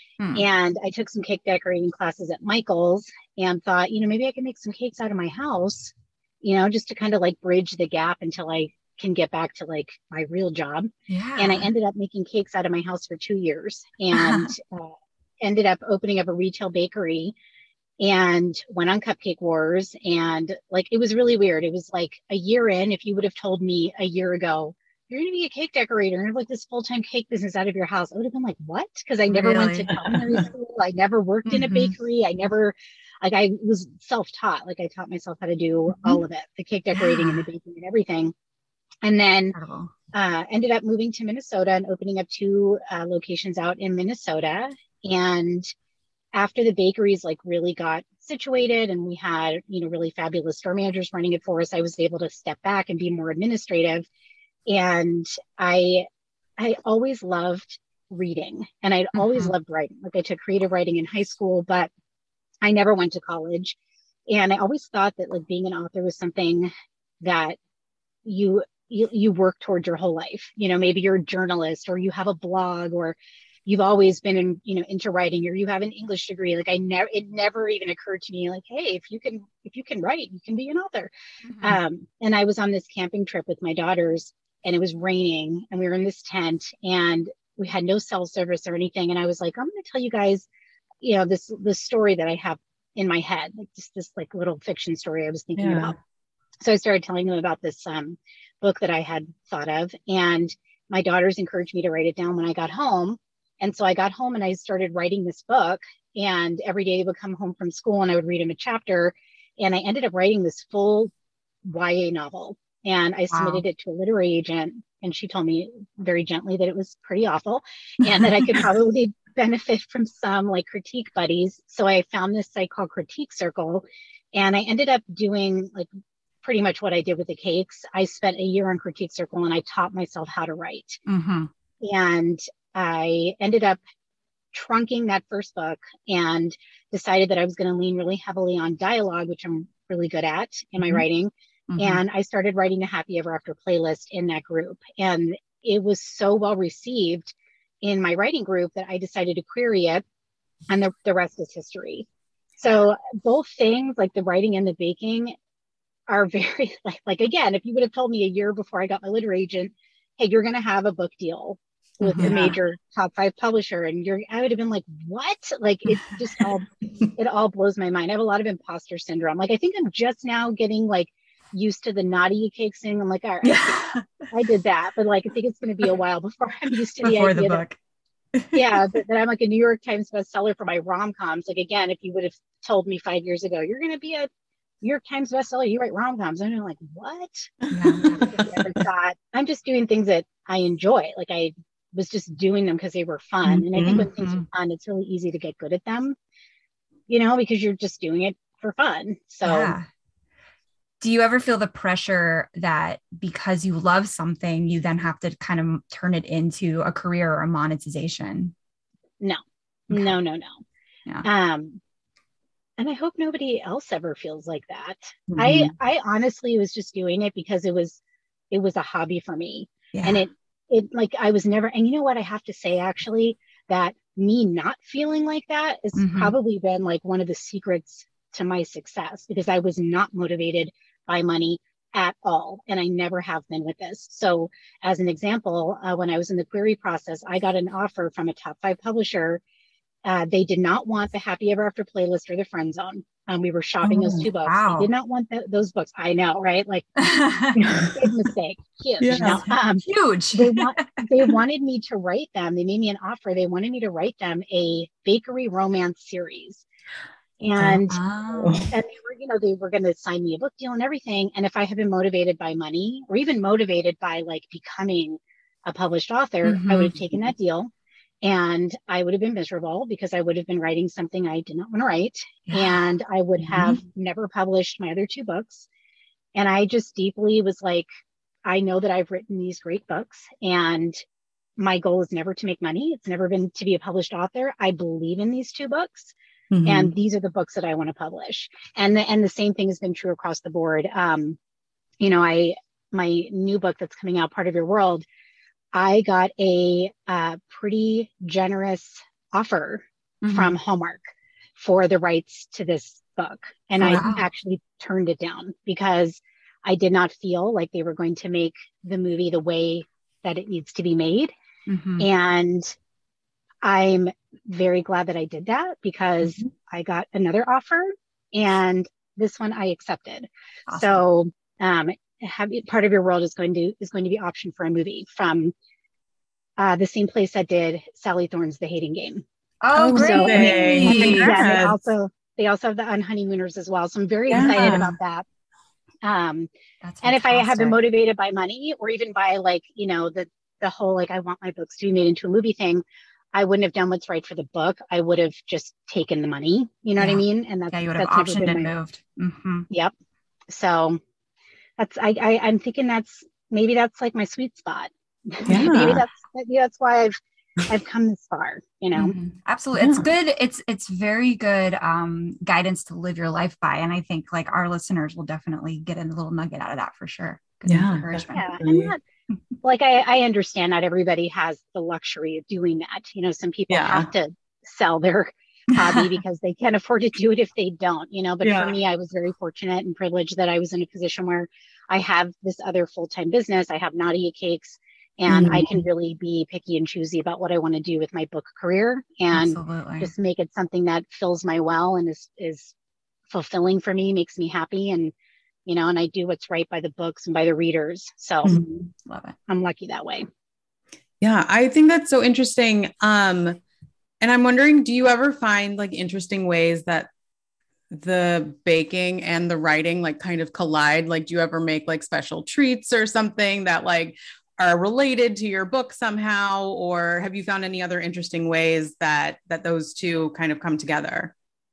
Hmm. And I took some cake decorating classes at Michael's and thought, you know, maybe I can make some cakes out of my house, you know, just to kind of like bridge the gap until I can get back to like my real job. Yeah. And I ended up making cakes out of my house for two years and uh, ended up opening up a retail bakery and went on Cupcake Wars. And like, it was really weird. It was like a year in, if you would have told me a year ago, you're going to be a cake decorator and have like this full-time cake business out of your house. I would have been like, what? Because I never really? went to culinary school. I never worked mm-hmm. in a mm-hmm. bakery. I never, like, I was self-taught. Like, I taught myself how to do mm-hmm. all of it, the cake decorating and the baking and everything. And then uh, ended up moving to Minnesota and opening up two uh, locations out in Minnesota. And after the bakeries like really got situated and we had, you know, really fabulous store managers running it for us, I was able to step back and be more administrative. And I I always loved reading and I'd mm-hmm. always loved writing. Like I took creative writing in high school, but I never went to college. And I always thought that like being an author was something that you you, you work towards your whole life. You know, maybe you're a journalist or you have a blog or you've always been in, you know, into writing or you have an English degree. Like I never, it never even occurred to me like, hey, if you can, if you can write, you can be an author. Mm-hmm. Um, and I was on this camping trip with my daughters and it was raining and we were in this tent and we had no cell service or anything. And I was like, I'm going to tell you guys, you know, this, this story that I have in my head, like just this like little fiction story I was thinking yeah. about. So I started telling them about this um, book that I had thought of and my daughters encouraged me to write it down when I got home. And so I got home and I started writing this book. And every day they would come home from school and I would read him a chapter. And I ended up writing this full YA novel. And I submitted wow. it to a literary agent. And she told me very gently that it was pretty awful and that I could probably benefit from some like critique buddies. So I found this site called Critique Circle. And I ended up doing like pretty much what I did with the cakes. I spent a year on Critique Circle and I taught myself how to write. Mm-hmm. And I ended up trunking that first book and decided that I was going to lean really heavily on dialogue, which I'm really good at in my mm-hmm. writing. Mm-hmm. And I started writing a Happy Ever After playlist in that group. And it was so well received in my writing group that I decided to query it. And the, the rest is history. So both things, like the writing and the baking, are very like, like again, if you would have told me a year before I got my literary agent, hey, you're going to have a book deal with yeah. a major top five publisher and you're i would have been like what like it just all it all blows my mind i have a lot of imposter syndrome like i think i'm just now getting like used to the Nadia Cake thing i'm like all right yeah. I did that but like i think it's going to be a while before i'm used to the before idea the book that, yeah that, that, i'm like a new york times bestseller for my rom-coms like again if you would have told me five years ago you're going to be a New York Times bestseller, you write rom coms. And I'm like, what? Yeah, I'm just doing things that I enjoy. Like I was just doing them because they were fun. Mm-hmm. And I think when things are mm-hmm. fun, it's really easy to get good at them, you know, because you're just doing it for fun. So, yeah. do you ever feel the pressure that because you love something, you then have to kind of turn it into a career or a monetization? No, okay. no, no, no. Yeah. Um, and I hope nobody else ever feels like that. Mm-hmm. I I honestly was just doing it because it was it was a hobby for me. Yeah. And it it like I was never, and you know what I have to say actually, that me not feeling like that has mm-hmm. probably been like one of the secrets to my success because I was not motivated by money at all. And I never have been with this. So, as an example, uh, when I was in the query process, I got an offer from a top five publisher. Uh, they did not want the Happy Ever After playlist or the Friend Zone. Um, we were shopping Oh, those two books. wow. We did not want th- those books. I know, right? Like, big mistake. Huge. Yeah. No, um, Huge. they want they wanted me to write them. They made me an offer. They wanted me to write them a bakery romance series. And Oh. and they were, you know, they were going to sign me a book deal and everything. And if I had been motivated by money or even motivated by like becoming a published author, I would have taken that deal and I would have been miserable because I would have been writing something I did not want to write. Yeah. And I would have never published my other two books. And I just deeply was like, I know that I've written these great books and my goal is never to make money. It's never been to be a published author. I believe in these two books Mhm. and these are the books that I want to publish. And the, and the same thing has been true across the board. Um, you know, I my new book that's coming out, Part of Your World, I got a uh, pretty generous offer Mhm. from Hallmark for the rights to this book, and Wow. I actually turned it down because I did not feel like they were going to make the movie the way that it needs to be made. Mhm. And I'm very glad that I did that because Mm-hmm. I got another offer and this one I accepted. Awesome. So um have, part of your world is going to is going to be optioned for a movie from uh, the same place that did Sally Thorne's The Hating Game. oh, Oh, great. so- And Congrats. yeah, they also they also have the Unhoneymooners as well. So I'm very Yeah. excited about that. Um, That's and if I had been motivated by money or even by like, you know, the the whole like I want my books to be made into a movie thing, I wouldn't have done what's right for the book. I would have just taken the money. You know what I mean? And that's yeah, you would have optioned and my- moved. Mhm. Yep. So that's I, I I'm thinking that's maybe that's like my sweet spot. Yeah. maybe that's maybe that's why I've I've come this far. You know. Mhm. Absolutely. It's good. It's it's very good um guidance to live your life by. And I think like our listeners will definitely get a little nugget out of that for sure. Good Yeah, encouragement. Yeah, Definitely. and not like I, I understand not everybody has the luxury of doing that. You know, some people Yeah. have to sell their hobby because they can't afford to do it if they don't, you know. But Yeah. for me, I was very fortunate and privileged that I was in a position where I have this other full-time business. I have Nadia Cakes and I can really be picky and choosy about what I want to do with my book career and Absolutely. just make it something that fills my well and is is fulfilling for me, makes me happy and you know, and I do what's right by the books and by the readers. So Mhm. Love it. I'm lucky that way. Yeah, I think that's so interesting. Um, and I'm wondering, do you ever find like interesting ways that the baking and the writing like kind of collide? Like, do you ever make like special treats or something that like are related to your book somehow? Or have you found any other interesting ways that that those two kind of come together?